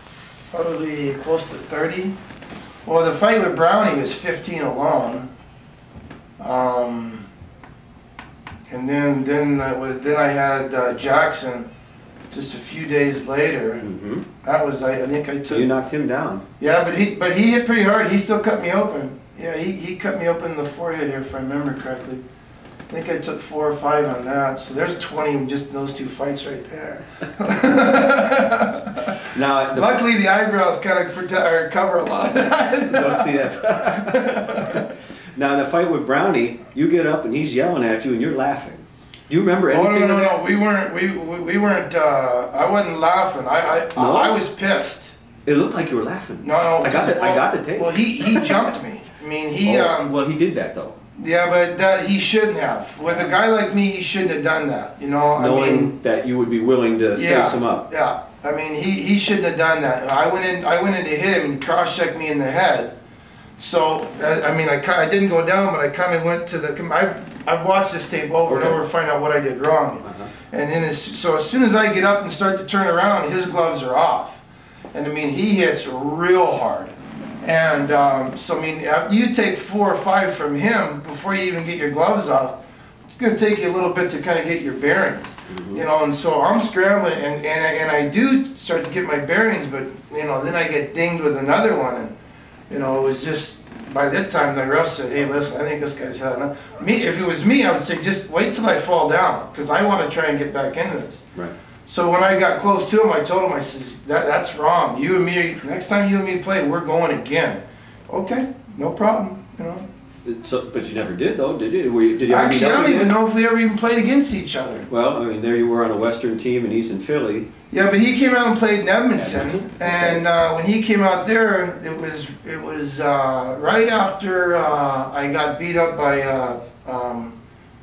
probably close to 30. Well, the fight with Brownie was 15 alone. Um, and then then I was then I had uh, Jackson just a few days later. Mm-hmm. That was I, I think I So you knocked him down. yeah, but he but he hit pretty hard. He still cut me open. Yeah, he, he cut me open in the forehead here if I remember correctly. I think I took four or five on that. So there's 20 just in those two fights right there. Now, the, Luckily, the eyebrows kind of protect cover a lot. don't see that. now, in the fight with Brownie, you get up and he's yelling at you and you're laughing. Do you remember Oh anything? no no that? no! We weren't we we, we weren't. Uh, I wasn't laughing. I I, No? I was pissed. It looked like you were laughing. No no. I got the- I got the tape. Well, he he jumped me. I mean he Oh, um well, he did that though, yeah, but that he shouldn't have. With a guy like me, he shouldn't have done that. You know. I knowing mean, that you would be willing to Yeah. face him up. Yeah, I mean, he, he shouldn't have done that. I went in, I went in to hit him and he cross-checked me in the head. So, I, I mean, I, ki- I didn't go down, but I kind of went to the, I've, I've watched this tape over and Okay. over to find out what I did wrong. Uh-huh. And then, as, so as soon as I get up and start to turn around, his gloves are off. And I mean, he hits real hard. And um, so, I mean, after you take four or five from him before you even get your gloves off, it's going to take you a little bit to kind of get your bearings. You know, and so I'm scrambling, and, and, I, and I do start to get my bearings, but, you know, then I get dinged with another one. And, you know, it was just, by that time, the ref said, hey, listen, I think this guy's had enough. Me, if it was me, I would say, just wait till I fall down, because I want to try and get back into this. Right. So when I got close to him, I told him, I says, that, that's wrong. You and me, next time you and me play, we're going again. Okay, no problem, you know. So, but you never did though, did you? You did you Actually, I don't even know if we ever even played against each other. Well, I mean, there you were on a Western team, and he's in Philly. Yeah, but he came out and played in Edmonton, Edmonton? Okay. and uh, when he came out there, it was it was uh, right after uh, I got beat up by uh, um,